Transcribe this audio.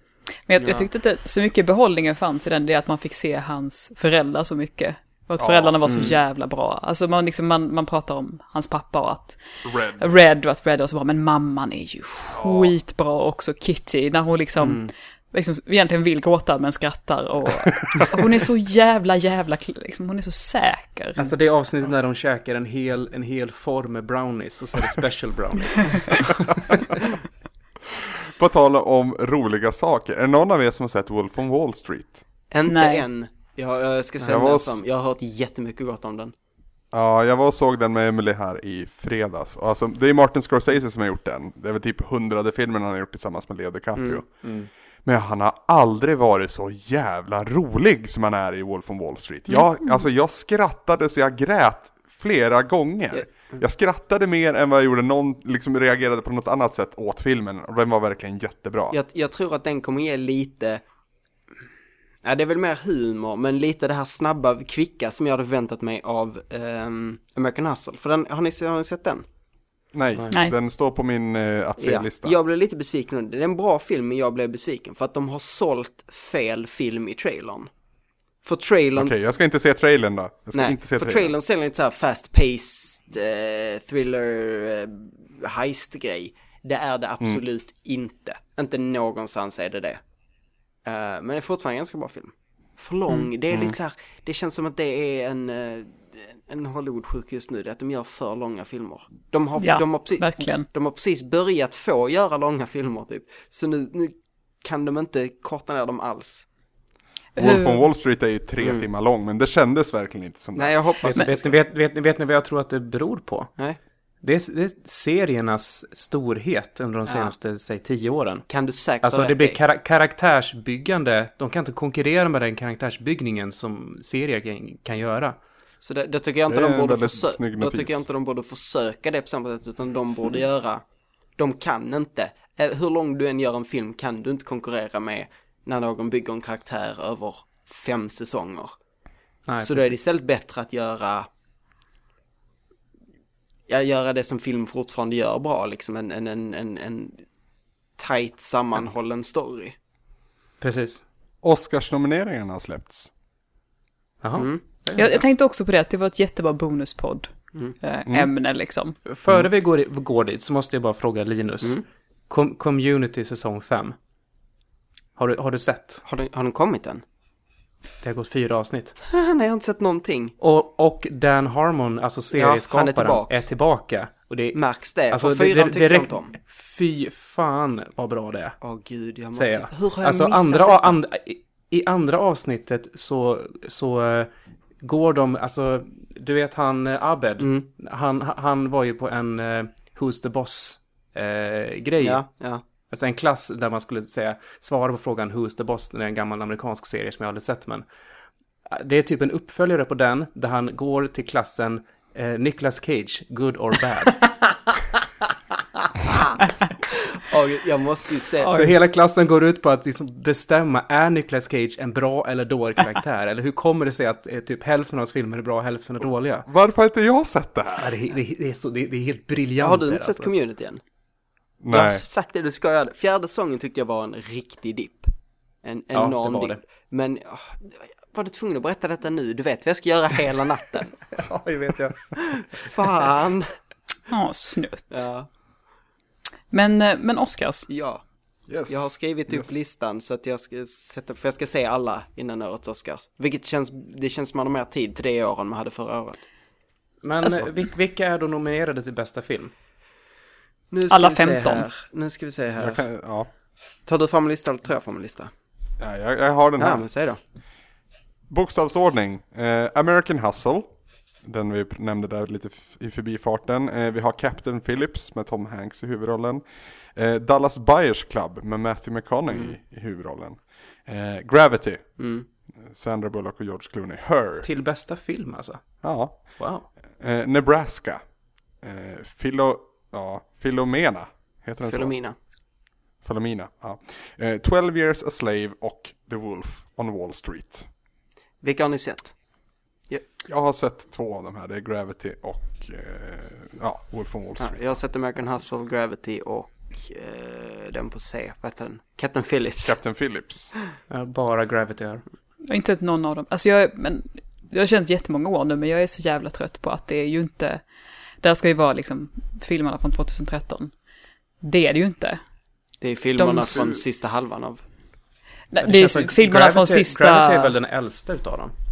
Men jag, Ja. jag tyckte inte så mycket behållningen fanns i den, det är att man fick se hans föräldrar så mycket. Och att Ja, föräldrarna var så mm. jävla bra. Alltså man, liksom, man, man pratar om hans pappa och att Red. Red och att Red var så bra, men mamman är ju skitbra också, Kitty, när hon liksom, Mm. liksom egentligen vill gråta men skrattar och, och hon är så jävla, jävla, liksom, hon är så säker. Alltså det avsnittet när de käkar en hel, en hel form med brownies och så är det special brownies. På tal om roliga saker, är någon av er som har sett Wolf on Wall Street? Inte än. Jag, jag ska säga Jag var som. jag har hört jättemycket gott om den. Ja, jag var och såg den med Emily här i fredags. Alltså, det är Martin Scorsese som har gjort den. Det är väl typ hundrade filmen han har gjort tillsammans med Leo DiCaprio. Mm, Mm. Men han har aldrig varit så jävla rolig som han är i Wolf on Wall Street. Jag, alltså, jag skrattade så jag grät flera gånger. Jag skrattade mer än vad jag gjorde någon, liksom reagerade på något annat sätt åt filmen. Och den var verkligen jättebra. Jag, jag tror att den kommer ge lite, ja det är väl mer humor, men lite det här snabba, kvicka som jag hade förväntat mig av ehm, American Hustle. För den, har ni, har ni sett den? Nej, Nej. den står på min eh, att se-lista. Jag blev lite besviken. Det är en bra film, men jag blev besviken för att de har sålt fel film i trailern. För trailern, Okej, jag ska inte se trailern då. Jag ska nej, inte se för trailern. trailern säljer lite så här fast-paced eh, thriller eh, heist-grej. Det är det absolut inte. Inte någonstans är det det. Eh, men det är fortfarande en ganska bra film. För lång, det är lite så här, det känns som att det är en, eh, en Hollywood-sjuk just nu, det är att de gör för långa filmer. De har, Ja, de har, precis, verkligen. de har precis börjat få göra långa filmer typ. Så nu, nu kan de inte korta ner dem alls. Wolf on Wall Street är ju tre Mm. timmar lång, men det kändes verkligen inte som det. Nej, jag hoppas Vet, vet, ni- vet, vet, vet ni vad jag tror att det beror på? Nej. Det är, det är seriernas storhet under de Ja. senaste, säg, tio åren. Kan du säkert Alltså det blir i. kara karaktärsbyggande. De kan inte konkurrera med den karaktärsbyggningen som serier kan, kan göra. Så det, det tycker jag inte Det de borde försöka, då tycker jag inte de borde försöka det på samma sätt, utan de borde göra, de kan inte, eh, hur lång du än gör en film kan du inte konkurrera med när någon bygger en karaktär över fem säsonger. Nej, så då är det istället bättre att göra, ja, göra det som film fortfarande gör bra, liksom en, en, en, en, en tight sammanhållen story. Precis. Oscarsnomineringarna har släppts. Jaha. Mm. Jag, jag tänkte också på det, att det var ett jättebra bonuspodd. Mm. Eh, ämne liksom. Före vi går, går dit så måste jag bara fråga Linus. Mm. Com community säsong 5. Har du, har du sett? Har, den, har den kommit än? Det har gått fyra avsnitt. Nej, jag har inte sett någonting. Och, och Dan Harmon, alltså serieskaparen, tillbaks. är tillbaka. Och det, Märks det? alltså, För fyran tyckte jag direkt- inte om. Fy fan vad bra det är. Åh gud, jag måste... Jag. Hur har jag Alltså missat andra, detta? and, i, i andra avsnittet så, så eh, går de, alltså du vet han eh, Abed, Mm. han, han var ju på en uh, Who's the Boss eh, grej. Ja, ja. Alltså en klass där man skulle säga, svara på frågan Who's the Boss, det är en gammal amerikansk serie som jag aldrig sett men. eh, Det är typ en uppföljare på den, där han går till klassen eh, Nicolas Cage, good or bad. Och jag måste ju säga, Så hela klassen går ut på att liksom bestämma, är Nicolas Cage en bra eller dålig karaktär? eller hur kommer det sig att eh, typ hälften av hans filmer är bra och hälften är dåliga? Varför har inte jag sett det här? Ja, det, är- det, är- det, är så, det, är- det är helt briljant. har du inte sett alltså. community än? Jag har Nej. sagt det, du ska göra det. Fjärde säsongen tyckte jag var en riktig dipp. En Ja, enorm var dipp. Men, åh, var du tvungen att berätta detta nu? Du vet vad jag ska göra hela natten. Ja, det vet jag. Fan! Ja, snutt. Ja, Men, eh, men Oscars, ja. Yes. Jag har skrivit upp Yes. listan så att jag ska sätta, för jag ska se alla innan årets Oscars. Vilket känns, det känns som man har mer tid till det år än man hade förra året. Men Alltså- eh, vil- vilka är då nominerade till bästa film? Nu ska Alla vi se 15. Här. Nu ska vi se här. Jag kan, ja. Tar du fram en lista eller tar jag fram en lista? Ja, jag, jag har den Ja, här. men säg då. Bokstavsordning. Eh, American Hustle. Den vi nämnde där lite i förbifarten. Eh, vi har Captain Phillips med Tom Hanks i huvudrollen. Eh, Dallas Buyers Club med Matthew McConaughey i huvudrollen. Eh, Gravity. Mm. Sandra Bullock och George Clooney. Her. Till bästa film alltså? Ja. Wow. Eh, Nebraska. Eh, Philo, ja, Philomena. Heter den så? Filomena. Ja. Eh, 12 years a slave och The Wolf on Wall Street. Vilka har ni sett? Jag har sett två av de här. Det är Gravity och eh, ja, Wolf on Wall Ja, Street. jag har sett American Hustle, Gravity och eh, den på C. Vad heter den? Captain Phillips. Captain Phillips. Jag bara Gravity här. jag har inte sett någon av dem. Alltså jag, men, jag har känt jättemånga år nu, men jag är så jävla trött på att det är ju inte, där ska ju vara liksom filmerna från 2013. Det är det ju inte. Det är filmerna De- från sista halvan av... Nej, Det är känns som- filmerna från Gravity- sista... Gravity är väl den äldsta utav dem?